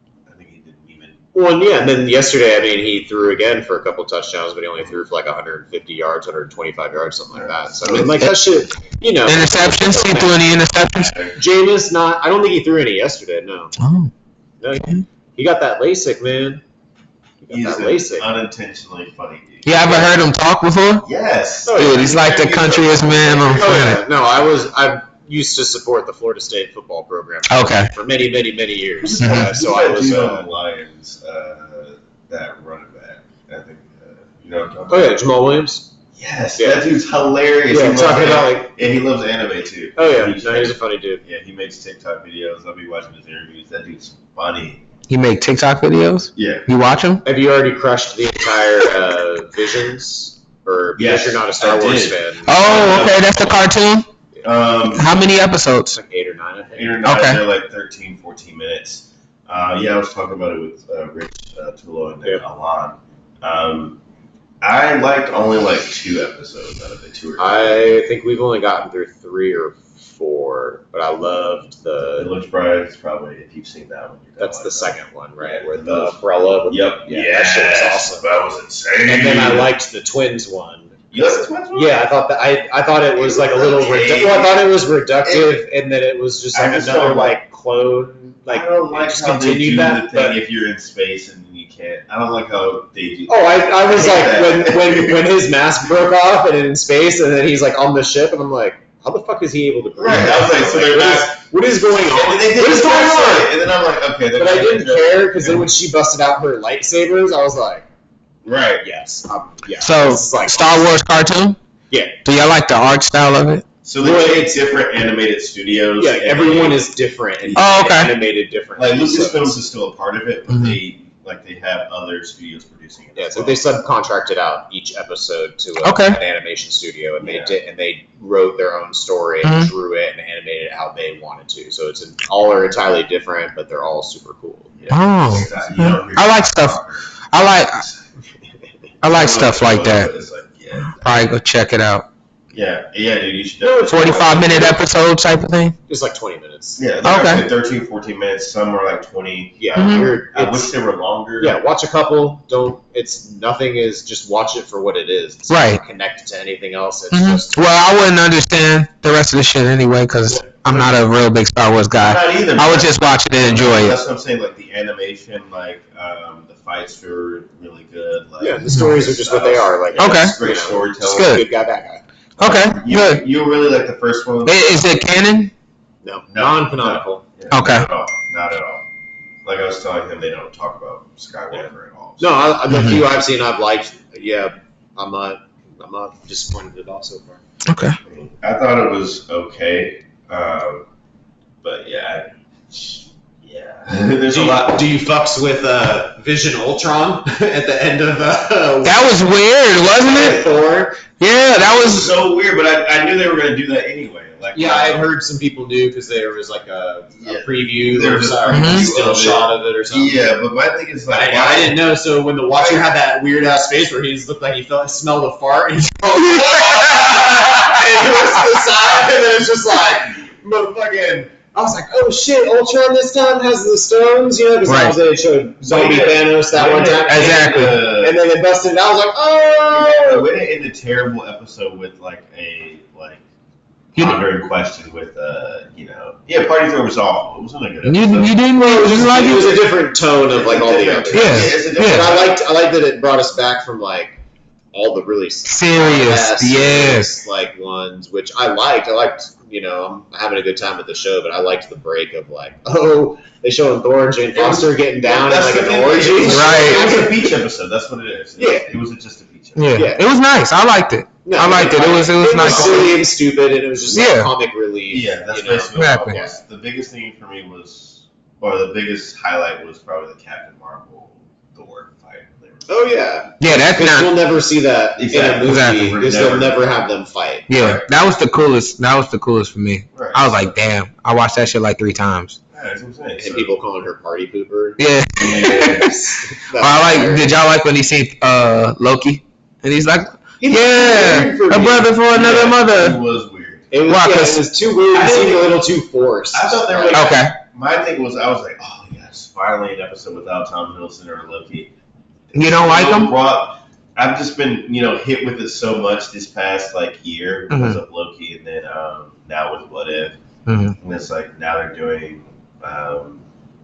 I think he didn't even Well, and yeah, and then yesterday, I mean, he threw again for a couple touchdowns, but he only threw for like 150 yards, 125 yards, something like that. So, I mean, like, that shit, you know. Interceptions. He threw any interceptions. matter. Jameis, not, I don't think he threw any yesterday, no. Oh, No, he, he got that LASIK, man. He He's got that an LASIK. unintentionally funny dude. you ever heard him talk before? Yes. Oh, Dude, he's like the countryest man on the Oh, planet. yeah. No, I was, I used to support the Florida State football program Okay. for many, many, many years. Mhm. Uh, so I was, dude uh, on the Lions, uh, that running back. I think uh, you know what I'm talking oh, yeah, about. Jamal Williams. Yes, Yeah. that dude's hilarious. Yeah, he talking loves about, anime. and he loves anime too. Oh, yeah. He's- No, he's a funny dude. yeah, he makes TikTok videos. I'll be watching his interviews. That dude's funny. He make TikTok videos. Yeah. You watch him? Have you already crushed the entire uh, Visions? Or Yes, because you're not a Star I Wars did. fan. Oh, okay. That's the cartoon. Um, How many It's episodes? like eight or nine, I eight think. or nine, Okay. they're like 13, 14 minutes. Uh, yeah, I was talking about it with uh, Rich uh, Tulo and Yep. Alon. Um, I liked only like two episodes out of the two or three. I think we've only gotten through three or four, but I loved it the. looks bright. It's probably if you've seen that one. you That's know, the like, second one, right? Yeah, Where the the- umbrella. With Yep. Yeah, that shit was Yes, awesome. That was insane. And then I liked the twins one. You like the twins one? Yeah, I thought that I, I thought it was like a little redu- well, I thought it was reductive, and that it was just I like just another don't like- like clone. Like I don't they like just how they continue do that, the thing but- if you're in space and you can't. I don't like how they do. Oh, I, I was Yeah. like when, when when his mask broke off and in space, and then he's like on the ship, and I'm like, how the fuck is he able to breathe? Right, I was like, so they're what is- not- what is going on? And they did What is the going first on? one, And then I'm like, okay. they're But I not didn't gonna- care because then when she busted out her lightsabers, I was like, Right. yes, um, yeah. So It's like- Star Wars cartoon. Yeah. Do y'all like the art style of it? So they Well, take different animated studios. Yeah, and everyone is different and Oh, okay. animated they- differently. like so, Lucasfilms is still a part of it, but Mhm. they like they have other studios producing it. Mm-hmm. yeah, as so well. they subcontracted out each episode to a, Okay. an animation studio, and they Yeah. did, and they wrote their own story and Mhm. drew it and animated it how they wanted to. So it's an, all are entirely different, but they're all super cool. Oh, Exactly. You don't hear I like that stuff- proper. I like I like stuff like that. It's like, yeah, Probably go check it out. yeah, yeah, dude. You should. No, it's definitely- Forty-five minute episode type of thing. It's like twenty minutes. Yeah, Okay. okay. 13, 14 minutes. Some are like twenty. Yeah, Mhm. you're, I it's- wish they were longer. Yeah, watch a couple. Don't. It's nothing. Is just watch it for what it is. It's Right. Not connected to anything else. It's Mhm. just. Well, I wouldn't understand the rest of the shit anyway because I'm not a real big Star Wars I'm guy. not either. I but- would just watch it and enjoy it. That's what I'm saying. Like the animation, like um, the fights were really good. Like, Yeah, the stories are just what they are. Like. Okay. it's, you Great know, storytelling. It's Good guy, bad guy. Okay, You, good. you really like the first one? I- Is it canon? No. No. Non-canonical. Yeah, Okay. Not at all. Not at all. Like I was telling him, they don't talk about Skywalker at all. No, I, I- the Mhm. few I've seen, I've liked. Yeah, I'm not. I'm not disappointed at all so far. Okay. I, mean, I thought it was okay, um, but yeah, I- yeah. There's do a you, lot. Do you fucks with uh, Vision Ultron at the end of uh, That was weird, wasn't it? Thor? Yeah, that It was was so weird, but I, I knew they were gonna do that anyway. Like Yeah, I had heard some people knew because there was like a, Yeah. a preview There or was a sorry, preview still of it. shot of it or something. Yeah, but my thing is like, I, I didn't know. So when the watcher had that weird ass face where he just looked like he felt smelled a fart and he and he looks to the side and then it's just like motherfucking. I was like, oh shit, Ultron this time has the stones, you know, because Right. that was they showed zombie Wait, Thanos that wait, one time. and- Exactly. Uh, And then they busted it. out. I was like, oh. Way to end a terrible episode with like a like You- pondering question with uh you know yeah party throw was awful it wasn't a good you. episode. You didn't It was, really like it was it. a different tone of like all the Different- others. Yeah. it's a different- And I liked I liked that it brought us back from like all the really Serious, serious, yes. like ones, which I liked. I liked, you know, I'm having a good time with the show, but I liked the break of like, oh, they showing Thor and Jane It was- Foster getting down in That's like the an thing. orgy. It was- Right. It was a beach episode. That's what it is. It Yeah. was, it was just a beach. Episode. Yeah, it was nice. I liked it. No, I liked it. It was- it was nice. was silly and stupid, and it was just like Yeah. comic relief. Yeah, that's you know? basically what Exactly. it was. The biggest thing for me was, or the biggest highlight was probably the Captain Marvel Thor fight. Oh yeah, Yeah, that's because not. we'll never see that in a Exactly. movie Exactly. because they'll never have them fight. Yeah, that was the coolest. That was the coolest for me. Right. I was like, damn. I watched that shit like three times. Yeah, that's what I'm saying. And So- people calling her party pooper. Yeah. Yes. Or I like. Did y'all like when he seen uh Loki? And he's like, It was yeah, weird for a me. brother for another Yeah, mother. It was weird. It was, Why, yeah, 'cause- it was too weird. I It seemed a didn't- little too forced. I thought they were like- Okay. My thing was, I was like, oh yes, finally an episode without Tom Hiddleston or Loki. You don't like So him? raw- I've just been, you know, hit with it so much this past like year Mm-hmm. because of Loki, and then um, now with What If, Mhm. and it's like now they're doing, um,